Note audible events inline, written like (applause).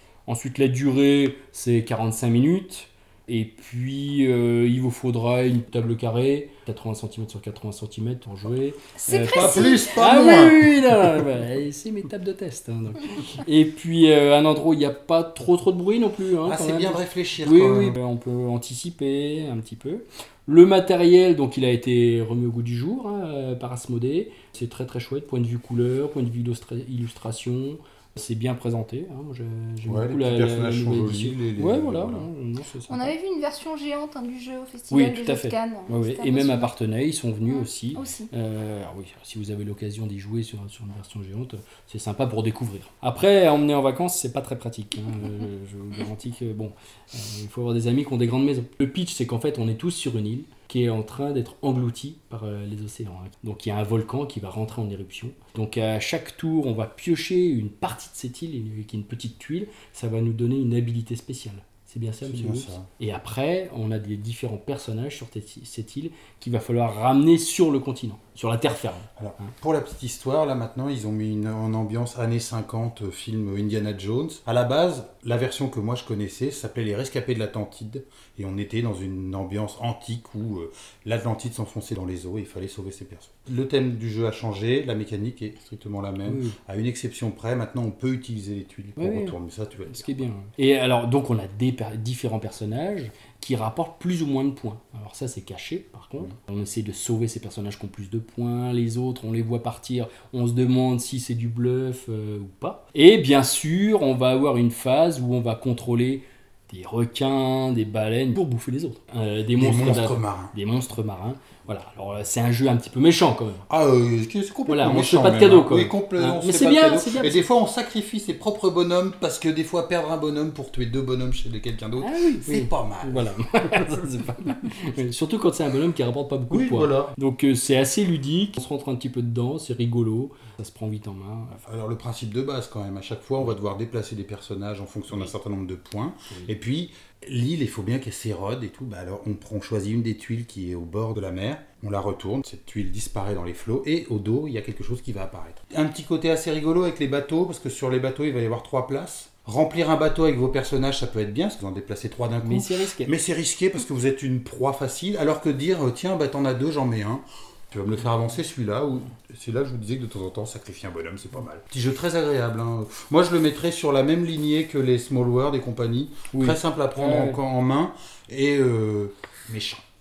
Ensuite, la durée, c'est 45 minutes. Et puis, euh, il vous faudra une table carrée, 80 cm sur 80 cm pour jouer. C'est Euh, précis. pas plus, pas ah oui, moins. oui, oui, non, non, bah, et c'est mes tables de test. hein, donc. Et puis, euh, un endroit où il n'y a pas trop trop de bruit non plus. hein, Ah, quand c'est même. bien de réfléchir. Oui, quand oui, même. bah, on peut anticiper un petit peu. Le matériel, donc il a été remis au goût du jour hein, euh, par Asmodée. C'est très très chouette, point de vue couleur, point de vue illustra- illustration. C'est bien présenté. hein, moi, j'ai- j'aime Ouais, les beaucoup la- petits la- personnages la sont nouvelle jolis. édition. les- les- Ouais, voilà. voilà. non, non, c'est On sympa. avait vu une version géante hein, du jeu au festival Oui, des tout jeux à de fait. Cannes. Ouais, ouais. C'était Et même impressionnant. appartenait, ils sont venus Mm. aussi. Aussi. Euh, alors oui, si vous avez l'occasion d'y jouer sur, sur une version géante, c'est sympa pour découvrir. Après, emmener en vacances, c'est pas très pratique. hein. Euh, je vous garantis que bon, euh, il faut avoir des amis qui ont des grandes maisons. Le pitch, c'est qu'en fait, on est tous sur une île qui est en train d'être engloutie par euh, les océans. hein. Donc il y a un volcan qui va rentrer en éruption. Donc à chaque tour, on va piocher une partie de cette île, une- qui est une petite tuile. Ça va nous donner une habilité spéciale. C'est bien ça, C'est monsieur bien Wolf ça. et après, on a des différents personnages sur t- cette île qu'il va falloir ramener sur le continent, sur la terre ferme. Alors, pour la petite histoire, là maintenant, ils ont mis une, en ambiance années 50, euh, film Indiana Jones. À la base, la version que moi je connaissais s'appelait Les Rescapés de l'Atlantide. Et on était dans une ambiance antique où euh, l'Atlantide s'enfonçait dans les eaux et il fallait sauver ses personnes. Le thème du jeu a changé, la mécanique est strictement la même. Oui. À une exception près, maintenant on peut utiliser les tuiles pour Oui, oui. retourner. Ça, tu vas le Ce dire. qui est bien. Et alors, donc, on a des per- différents personnages qui rapportent plus ou moins de points. Alors, ça, c'est caché, par contre. On essaie de sauver ces personnages qui ont plus de points. Les autres, on les voit partir. On se demande si c'est du bluff euh, ou pas. Et bien sûr, on va avoir une phase où on va contrôler des requins, des baleines pour bouffer les autres. Euh, des, Les monstres monstres d'a- marins. des monstres marins. Voilà. Alors, euh, c'est un jeu un petit peu méchant, quand même. Ah, euh, c'est complètement Voilà, on se méchant, fait pas de même, cadeaux, hein. quoi. Oui, complètement, Hein. on se Mais fait c'est pas de bien, cadeaux. c'est bien, Et parce des fois, on sacrifie ses propres bonhommes parce que des fois, perdre un bonhomme pour tuer deux bonhommes chez quelqu'un d'autre, Ah oui, c'est pas mal. Voilà, (laughs) Ça, c'est pas (laughs) mal. Mais Surtout quand c'est un bonhomme qui rapporte pas beaucoup de points. voilà. Donc euh, c'est assez ludique, on se rentre un petit peu dedans, c'est rigolo, ça se prend vite en main. Enfin, Alors le principe de base quand même, à chaque fois on va devoir déplacer des personnages en fonction d'un certain nombre de points. Oui. Et puis l'île, il faut bien qu'elle s'érode et tout. Bah, alors on, prend- on choisit une des tuiles qui est au bord de la mer, on la retourne, cette tuile disparaît dans les flots et au dos il y a quelque chose qui va apparaître. Un petit côté assez rigolo avec les bateaux, parce que sur les bateaux il va y avoir trois places. Remplir un bateau avec vos personnages ça peut être bien, parce que vous en déplacez trois d'un coup. mais c'est risqué. Mais c'est risqué parce que vous êtes une proie facile, alors que dire euh, tiens, bah t'en as deux, j'en mets un. Tu vas me le faire avancer celui-là, ou celui-là, je vous disais que de temps en temps, sacrifier un bonhomme, c'est pas mal. Petit jeu très agréable. hein. Moi, je le mettrais sur la même lignée que les Small World et compagnie. Oui. Très simple à prendre Ouais. encore en main et euh, méchant.